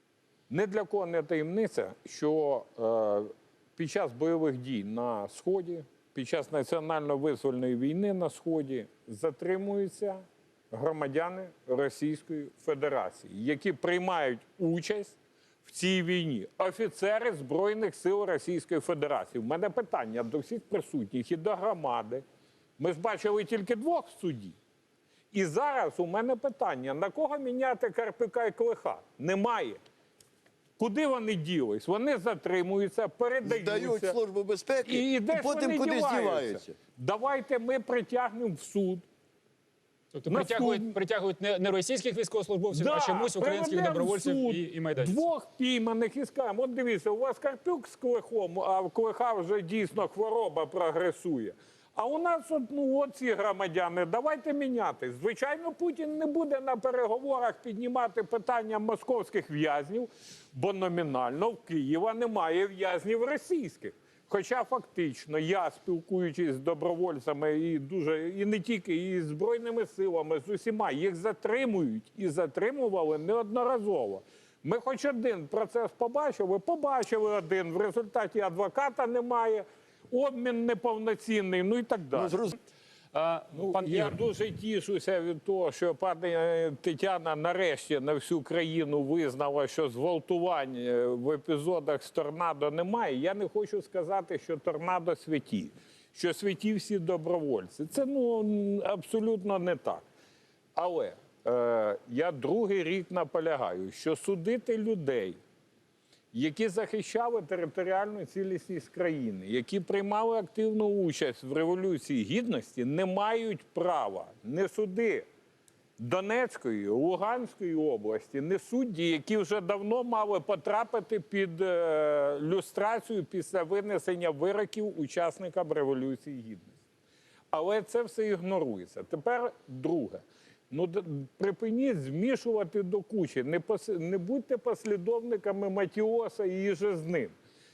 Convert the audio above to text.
Не для кого не таємниця, що е, під час бойових дій на Сході, під час національно-визвольної війни на Сході затримуються громадяни Російської Федерації, які приймають участь в цій війні. Офіцери Збройних сил Російської Федерації. У мене питання до всіх присутніх і до громади. Ми ж бачили тільки двох суддів. І зараз у мене питання: на кого міняти Карпика і Клиха? Немає. Куди вони ділись? Вони затримуються, передаються. Здають службу безпеки І, і, і, потім вони кудись діваються? діваються. Давайте ми притягнемо в суд. Тобто На притягують, суд. притягують не, не російських військовослужбовців, а чомусь українських добровольців суд і, і майданців. Двох пійманих і скажемо, от дивіться, у вас Карпюк з Клихом, а в Клиха вже дійсно хвороба прогресує. А у нас от, ну, от ці громадяни, давайте міняти. Звичайно, Путін не буде на переговорах піднімати питання московських в'язнів, бо номінально в Києва немає в'язнів російських. Хоча фактично я, спілкуючись з добровольцями і дуже і не тільки і з збройними силами, з усіма їх затримують і затримували неодноразово. Ми хоч один процес побачили, побачили один. В результаті адвоката немає, обмін неповноцінний, ну і так далі. Ну, пан я Ігор, дуже тішуся від того, що пані е, Тетяна нарешті на всю країну визнала, що зґвалтувань е, в епізодах з торнадо немає. Я не хочу сказати, що торнадо святі, що святі всі добровольці. Це ну абсолютно не так. Але е, я другий рік наполягаю, що судити людей, які захищали територіальну цілісність країни, які приймали активну участь в революції гідності, не мають права не суди Донецької, Луганської області, не судді, які вже давно мали потрапити під е, люстрацію після винесення вироків учасникам революції гідності. Але це все ігнорується. Тепер друге. Ну, припиніть змішувати до кучі. Не, пос... не будьте послідовниками Матіоса і їже з ним.